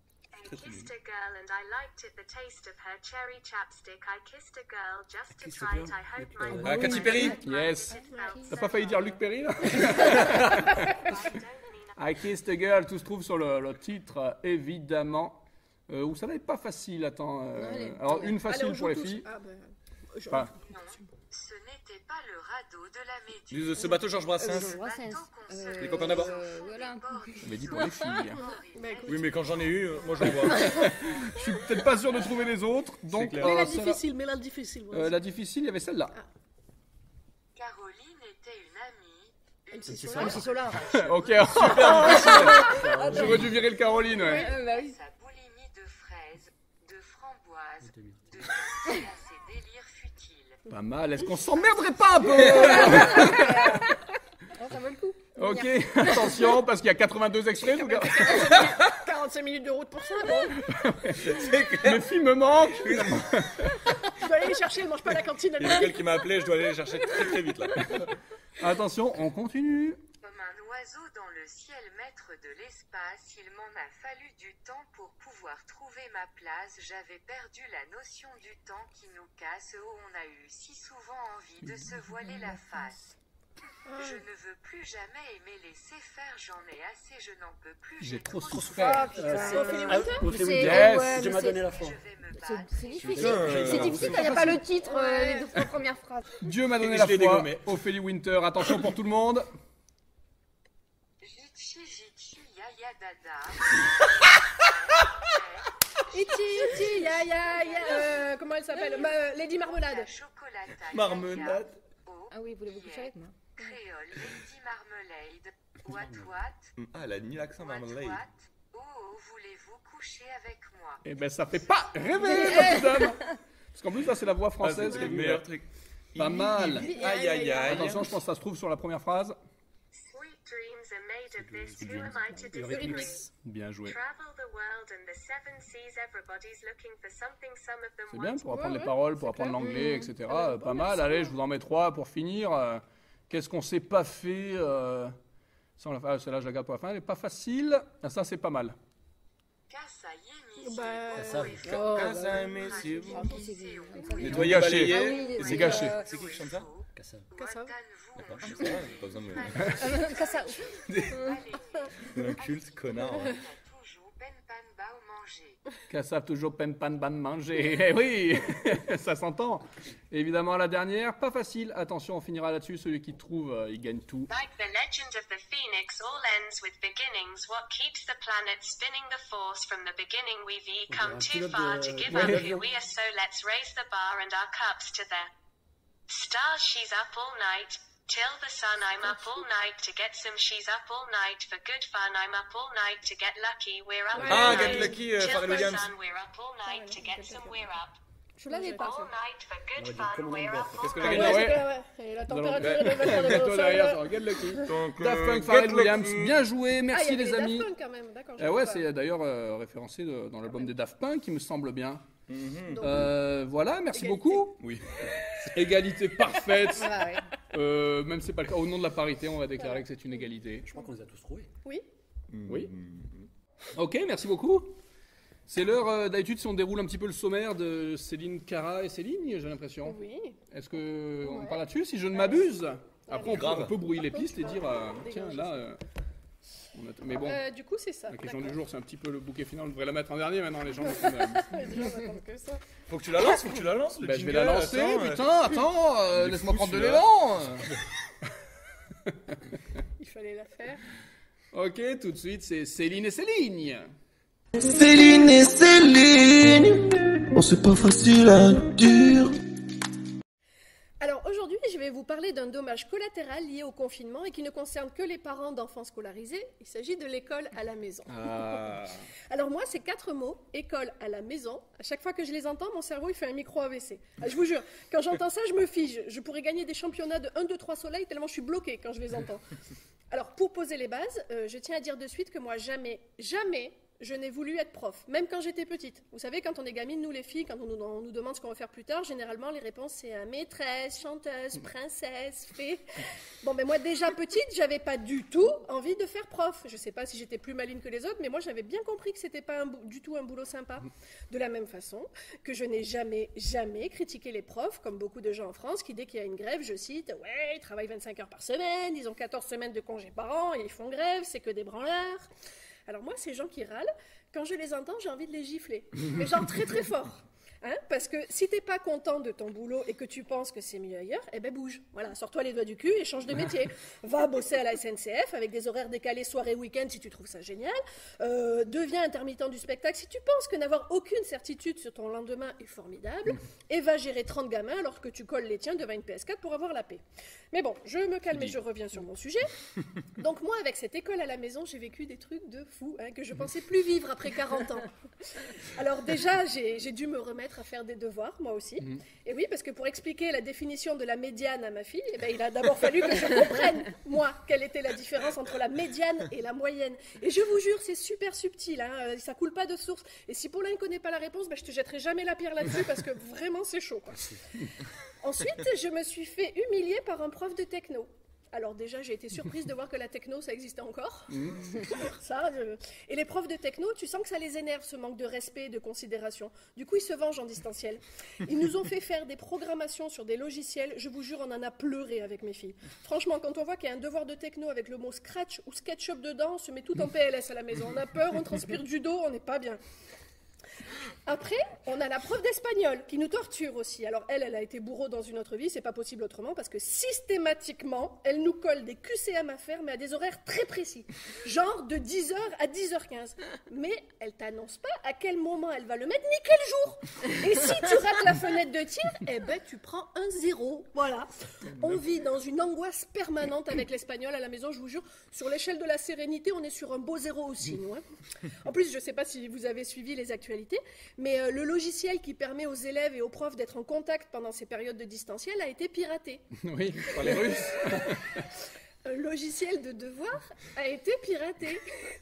très Elle très bien. kissed a girl and I liked it the taste of her cherry chapstick. I kissed a girl just to Kissed a try it. girl. I hope Yep. my Ah, boyfriend Katy Perry. liked mine, Yes. but it felt T'as so pas failli dire wrong. Luc Perry là I don't mean I Kissed a Girl, tout se trouve sur le, le titre, euh, évidemment. Euh, où ça n'est pas facile, attends. euh, Non, elle est- alors, une Allez, facile on joue pour les tous. filles. Ah, bah, je- Enfin, Ce n'était pas le radeau de la Méduse. Du- euh, Ce bateau Georges Brassens. Georges Brassens. Bateau qu'on se- Euh, Les copains d'abord. euh, voilà. on avait dit pour les filles. hein. Bah, écoute. Oui, mais quand j'en ai eu, euh, moi je le vois. Je suis peut-être pas sûr de trouver les autres. Donc, clair. euh, Mais la celle-là- difficile, mais la difficile. voilà. euh, la difficile, il y avait celle-là. Caroline était une amie. Même si c'est sur ça. la- C'est Solar. ok, j'aurais dû virer le Caroline. Ah. Ouais. Euh, bah oui. Sa boulimie de fraises, de framboises, de pastilles à ses délires futiles. Pas mal, est-ce qu'on s'emmerderait pas un peu Non, ça vaut le coup. Ok, attention, parce qu'il y a 82 extraits. quand donc- 45 minutes de route pour ça, bon. Le film me manque. Je dois aller les chercher, elle mange pas à la cantine, Il elle y a quelqu'un qui m'a appelé, je dois aller les chercher très très vite là. Attention, on continue. Comme un oiseau dans le ciel maître de l'espace, il m'en a fallu du temps pour pouvoir trouver ma place. J'avais perdu la notion du temps qui nous casse, où on a eu si souvent envie de se voiler la face. Je ne veux plus jamais aimer laisser faire, j'en ai assez, je n'en peux plus. J'ai trop Ah, souffert. putain, c'est- Ophélie Ah, Winter Ophélie C'est- Winter. Yes. ouais, Tu mais m'as c'est- donné la fin. Je vais me c'est- battre. C'est difficile. Putain, euh, C'est difficile quand il n'y a pas le titre, euh, les deux trois premières phrases. Dieu m'a donné Je la l'ai foi. dégommé. Ophélie Winter, attention pour tout le monde. Jitchi, jitchi, yaya, dada. Iti, iti, ya, ya, ya, euh, comment elle s'appelle Bah, euh, Lady Marmelade. La chocolata. Marmelade. Ah oui, vous voulez vous coucher avec moi Créole, Lady Marmelade. What, what, Ah, elle a ni l'accent what, marmelade. what. Oh, oh, voulez-vous coucher avec moi Eh ben, ça fait pas rêver, la petite dame. Parce qu'en plus, là, c'est la voix Ah, c'est française. le meilleur truc. Pas mal. Aïe aïe aïe. Attention, je pense que ça se trouve sur la première phrase. Sweet dreams are made of this. Who am I to Le disagree? rythmix. Bien joué. Travel the world and the seven seas. Everybody's looking for something. Some of them C'est bien want pour apprendre les Ouais, ouais, paroles, pour c'est apprendre clair. l'anglais, Mmh. etc. Ah ouais, Euh, bon, pas mal. merci. Allez, je vous en mets trois pour finir. Euh, Qu'est-ce qu'on s'est pas fait euh, sans la... ah, Celle-là, je la garde pour la fin. Elle est pas facile. Ah, ça, c'est pas mal. Kassa yemi, Bah, si, Ça, oh, c'est- Oh, Ah, bah, ça, mais c'est oui. bon. Franchement, c'est- c'est- Nettoyer, Nettoyer, balayer. Ah balayer. oui, les- Et c'est gâché. euh, C'est qui qui chante ça Cassa. Kassa. Guantanamo, on joue. Pas besoin de me- ça, ça- Allez, Un culte, connard. hein. on a ouais. toujours ben pan bao mangé. Cassave toujours pen pan ban manger. Eh oui, ça s'entend. Évidemment, la dernière, pas facile. Attention, on finira là-dessus. Celui qui trouve, euh, il gagne tout. Like the legend of the phoenix, all ends with beginnings. What keeps the planet spinning the force from the beginning? We've e come too far to give up who we are, so let's raise the bar and our cups to the star. She's up all night. Till the sun, I'm up all night to get some. She's up all night for good fun. I'm up all night to get lucky. We're up Ah, all Get night. Lucky, euh, Till Pharrell the Williams. sun, we're up all night to get some. We're up Je l'avais pas. all night for good On va dire fun. Common We're Bear. up all Qu'est-ce que night. t'as gagné Ah Ouais, Ah c'est ouais. clair, ouais. Et la allons- température est de 24 degrés Bientôt au derrière, ça soleil. regarde le qui. Donc, Daft euh, Punk, Get Pharrell Lucky. Williams, bien joué, Ah, il y merci avait les Daft amis. Punk quand même, d'accord. je Ah Eh ouais, sais c'est d'ailleurs euh, référencé de- dans l'album des Daft Punk, il me semble bien. pas. Mhm. Donc, Euh, voilà, merci Égalité. beaucoup. Oui. Égalité parfaite. Ah ouais. Euh, même si c'est pas le cas, au nom de la parité, on va déclarer que c'est une égalité. Je crois qu'on les a tous trouvés. Oui. Oui. Ok, merci beaucoup. C'est l'heure, euh, d'habitude, si on déroule un petit peu le sommaire de Céline Cara et Céline, j'ai l'impression. Oui. Est-ce que on Ouais. parle là-dessus, si je ne m'abuse Après, on peut, Grave. on peut brouiller les pistes et dire, euh, Dégager tiens, ça. là... euh, on a- Mais bon, Euh, du coup, c'est ça. la question d'accord. du jour, c'est un petit peu le bouquet final. On devrait la mettre en dernier maintenant, les gens. parce qu'on a- Ouais, les gens n'attendent que ça. Faut que tu la lances, faut que tu la lances. le Bah, je vais jingle, la lancer, attends, euh, putain, attends, euh, il est laisse-moi fou, prendre de celui-là. l'élan Il fallait la faire. Ok, tout de suite, c'est Céline et Céline Céline et Céline, on c'est pas facile à dire. Alors aujourd'hui, je vais vous parler d'un dommage collatéral lié au confinement et qui ne concerne que les parents d'enfants scolarisés. Il s'agit de l'école à la maison. Ah. Alors moi, ces quatre mots, école à la maison, à chaque fois que je les entends, mon cerveau, il fait un micro AVC. Ah, je vous jure, quand j'entends ça, je me fige. Je pourrais gagner des championnats de 1, 2, 3 soleil tellement je suis bloquée quand je les entends. Alors pour poser les bases, euh, je tiens à dire de suite que moi, jamais, jamais, je n'ai voulu être prof, même quand j'étais petite. Vous savez, quand on est gamine, nous les filles, quand on nous, on nous demande ce qu'on va faire plus tard, généralement les réponses c'est euh, maîtresse, chanteuse, princesse, fée. Bon, mais moi déjà petite, j'avais pas du tout envie de faire prof. Je sais pas si j'étais plus maline que les autres, mais moi j'avais bien compris que c'était pas un bou- du tout un boulot sympa. De la même façon que je n'ai jamais, jamais critiqué les profs, comme beaucoup de gens en France, qui dès qu'il y a une grève, je cite, ouais, ils travaillent 25 heures par semaine, ils ont 14 semaines de congés par an, et ils font grève, c'est que des branleurs. Alors moi, ces gens qui râlent, quand je les entends, j'ai envie de les gifler. Mais genre très très fort. Hein, parce que si t'es pas content de ton boulot et que tu penses que c'est mieux ailleurs, eh ben bouge. Voilà, sors-toi les doigts du cul et change de métier. Va bosser à la SNCF avec des horaires décalés soirée week-end si tu trouves ça génial. Euh, deviens intermittent du spectacle si tu penses que n'avoir aucune certitude sur ton lendemain est formidable. Et va gérer 30 gamins alors que tu colles les tiens devant une PS4 pour avoir la paix. Mais bon, je me calme et je reviens sur mon sujet. Donc moi, avec cette école à la maison, j'ai vécu des trucs de fou hein, que je pensais plus vivre après 40 ans. Alors déjà, j'ai j'ai dû me remettre à faire des devoirs, moi aussi. Et oui, parce que pour expliquer la définition de la médiane à ma fille, eh ben, il a d'abord fallu que je comprenne, moi, quelle était la différence entre la médiane et la moyenne. Et je vous jure, c'est super subtil, hein, euh, ça coule pas de source. Et si Paulin ne connaît pas la réponse, ben, je te jetterai jamais la pierre là-dessus parce que vraiment, c'est chaud. quoi. Ensuite, je me suis fait humilier par un prof de techno. Alors déjà, j'ai été surprise de voir que la techno, ça existait encore. ça, euh, Et les profs de techno, tu sens que ça les énerve, ce manque de respect et de considération. Du coup, ils se vengent en distanciel. Ils nous ont fait faire des programmations sur des logiciels. Je vous jure, on en a pleuré avec mes filles. Franchement, quand on voit qu'il y a un devoir de techno avec le mot Scratch ou SketchUp dedans, on se met tout en PLS à la maison. On a peur, on transpire du dos, on n'est pas bien. Après, on a la prof d'espagnol qui nous torture aussi. Alors elle, elle a été bourreau dans une autre vie, c'est pas possible autrement parce que systématiquement, elle nous colle des QCM à faire mais à des horaires très précis. Genre de 10h à 10h15. Mais elle t'annonce pas à quel moment elle va le mettre ni quel jour. Et si tu rates la fenêtre de tir, eh ben tu prends un zéro. Voilà. On vit dans une angoisse permanente avec l'espagnol à la maison, je vous jure. Sur l'échelle de la sérénité, on est sur un beau zéro aussi, nous. hein. En plus, je ne sais pas si vous avez suivi les actualités, mais euh, le logiciel qui permet aux élèves et aux profs d'être en contact pendant ces périodes de distanciel a été piraté. Oui, par les Russes. Un Euh, logiciel de devoir a été piraté.